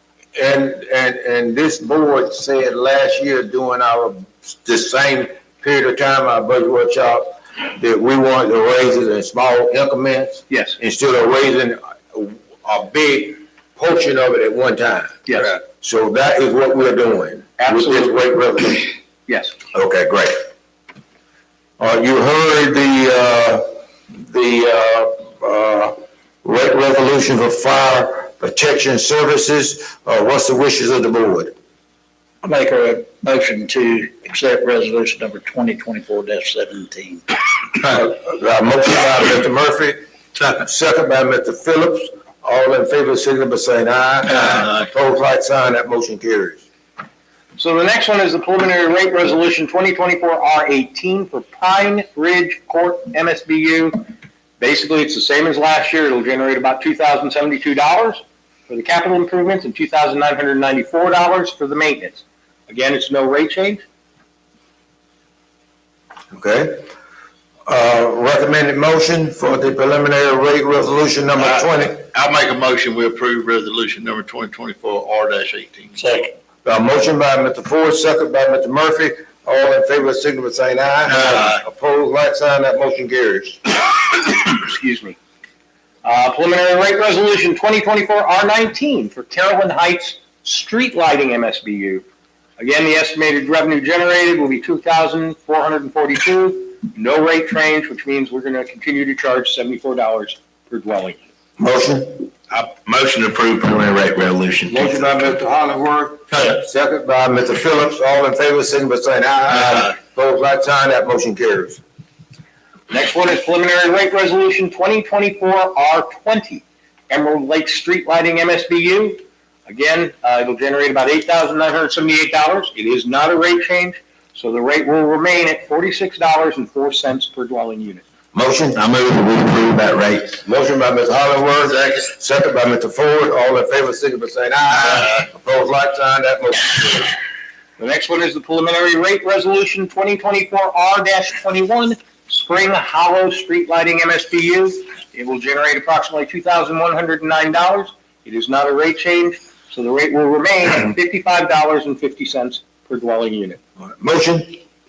And, and, and this board said last year during our, this same period of time, our budget workshop, that we wanted to raise it in small increments Yes, instead of raising a, a big portion of it at one time. yes, So that is what we're doing. With Absolutely. this rate resolution. yes. Okay, great. Uh, you heard the, uh, the, uh, uh, rate resolution for fire protection services. Uh, what's the wishes of the board? I make a motion to accept resolution number twenty twenty-four seventeen. Uh, Motion by Mr. Murphy. Second. by Mr. Phillips. All in favor, signal by saying aye. Aye. Pose like sign, that motion carries. So the next one is the preliminary rate resolution twenty twenty-four R eighteen for Pine Ridge Court MSBU. Basically, it's the same as last year. It'll generate about two thousand seventy-two dollars for the capital improvements and two thousand nine hundred ninety-four dollars for the maintenance. Again, it's no rate change. Okay? Uh, recommended motion for the preliminary rate resolution number Aye. twenty. I make a motion, we approve resolution number twenty twenty-four R eighteen. Second. Uh, motion by Mr. Ford, second by Mr. Murphy. All in favor, signal by saying aye. Aye. Opposed, like sign, that motion carries. excuse me. Uh, preliminary rate resolution twenty twenty-four R nineteen for Carolyn Heights Street Lighting MSBU. Again, the estimated revenue generated will be two thousand four hundred and forty-two, no rate change, which means we're gonna continue to charge seventy-four dollars per dwelling. Motion? I motion to approve preliminary rate resolution. Motion by Mr. Hollingworth, second by Mr. Phillips. All in favor, signal by saying aye. Aye. Pose like sign, that motion carries. Next one is preliminary rate resolution twenty twenty-four R twenty, Emerald Lake Street Lighting MSBU. Again, uh, it'll generate about eight thousand nine hundred seventy-eight dollars. It is not a rate change, so the rate will remain at forty-six dollars and four cents per dwelling unit. Motion? I move to approve that rate. Motion by Ms. Hollingworth, second by Mr. Ford, all in favor, signify by saying aye. Opposed, like sign, that motion carries. The next one is the preliminary rate resolution twenty twenty-four R twenty-one, Spring Hollow Street Lighting MSBU. It will generate approximately two thousand one hundred and nine dollars. It is not a rate change, so the rate will remain at fifty-five dollars and fifty cents per dwelling unit. Motion,